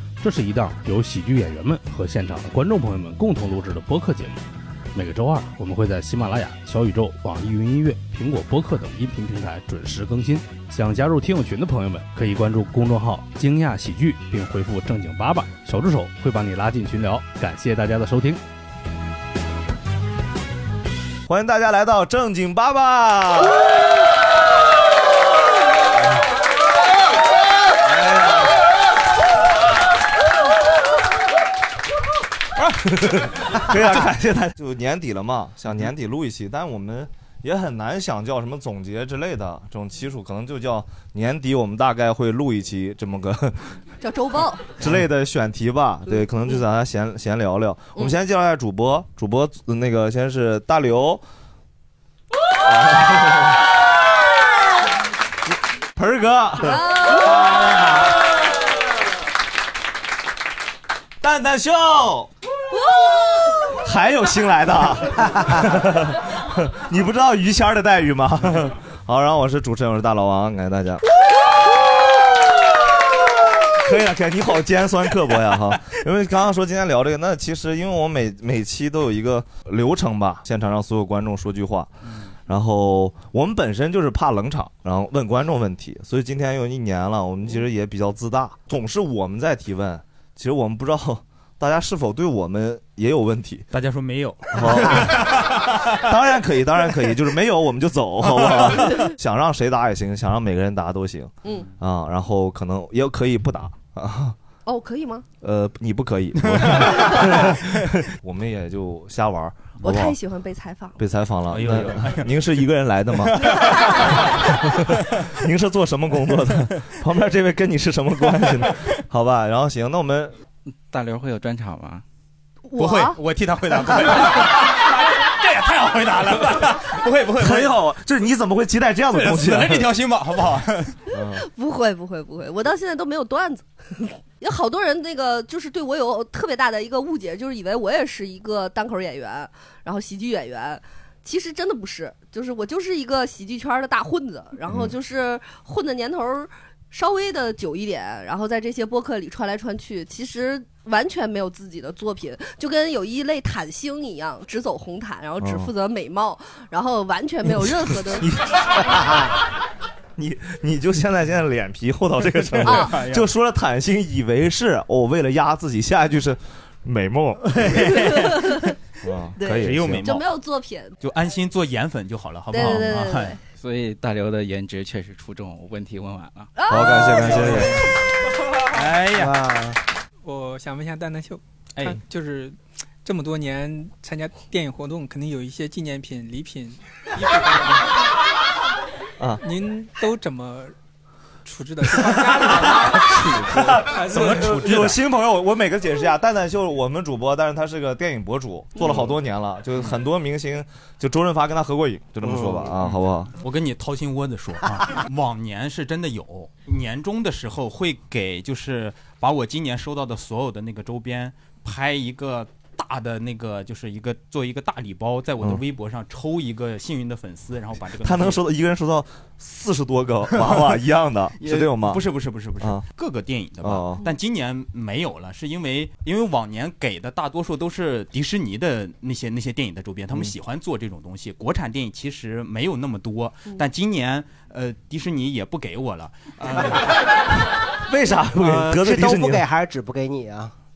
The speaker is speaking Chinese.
这是一档由喜剧演员们和现场的观众朋友们共同录制的播客节目。每个周二，我们会在喜马拉雅、小宇宙、网易云音乐、苹果播客等音频平台准时更新。想加入听友群的朋友们，可以关注公众号“惊讶喜剧”，并回复“正经八百”，小助手会把你拉进群聊。感谢大家的收听。欢迎大家来到正经八八。 对呀、啊感谢大家。就年底了嘛，想年底录一期，但我们也很难想叫什么总结之类的这种期数，可能就叫年底我们大概会录一期这么个叫周报。 之类的选题吧。对，可能就咱闲闲聊聊。我们先介绍一下主播，主播呃那个先是大刘，盆儿哥，蛋蛋秀，还有新来的，你不知道于谦儿的待遇吗？好，然后我是主持人，我是大老王，感谢大家。可以了，可以了，你好尖酸刻薄呀哈！ 因为刚刚说今天聊这个，那其实因为我每每期都有一个流程吧，现场让所有观众说句话，然后我们本身就是怕冷场，然后问观众问题，所以今天有一年了，我们其实也比较自大，总是我们在提问，其实我们不知道 大家是否对我们也有问题。大家说没有，当 然可以，当然可以，就是没有我们就走，好不好？ 想让谁答也行，想让每个人答都行嗯，啊、然后可能也可以不答啊。哦，可以吗？呃，你不可 以，我我们也就瞎玩儿。我好不好太喜欢被采访了。被采访了。呦呦那您是一个人来的吗？ 您是做什么工作的？ 旁边这位跟你是什么关系呢？好吧，然后行，那我们大刘会有专场吗？我我替他回答，不 会。 这也太好回答了，不会不会，很好，啊就是你怎么会期待这样的东西死呢？了这条心吧，好不好？嗯不会不会不会，我到现在都没有段子。 有好多人那个就是对我有特别大的一个误解，就是以为我也是一个单口演员，然后喜剧演员。其实真的不是，就是我就是一个喜剧圈的大混子，然嗯后就是混的年头儿稍微的久一点，然后在这些播客里穿来穿去，其实完全没有自己的作品，就跟有一类坦星一样，只走红毯，然后只哦负责美貌，然后完全没有任 何的你你就现在现在脸皮厚到这个程啊度，哎就说了坦心，以为是我、为了压自己，下一句是美梦。啊，对可以，只有行美就貌 没，有作品，就安心做颜粉就好了，好不对好？对对对对啊。所以大刘的颜值确实出众，问题问完了。哦好，感谢感谢。哎呀，啊我想问一下蛋蛋秀，哎哎，，就是这么多年参加电影活动，肯定有一些纪念品、礼品。衣服啊，您都怎么处置的？是放家里 了吗？怎么处置哎有新朋友，我每个解释一下。蛋蛋秀我们主播，但是他是个电影博主，做了好嗯多年了，就很多明星，就周润发跟他合过影，就这么说吧，嗯啊，好不好？我跟你掏心窝子说 啊，往年是真的有，年终的时候会给，就是把我今年收到的所有的那个周边拍一个。大的那个就是一个做一个大礼包，在我的嗯微博上抽一个幸运的粉丝，然后把这个他能东西收到一个人收到四十多个娃娃一样的， 也是这种吗？不是是不是不是不是啊，各个电影的吧？哦但今年没有了，是因为因为往年给的大多数都是迪士尼的那些那些电影的周边，他们嗯喜欢做这种东西。国产电影其实没有那么多，嗯但今年呃迪士尼也不给我了，呃、啊 为啥不给？呃隔着是迪都士尼不给还是只不给你啊？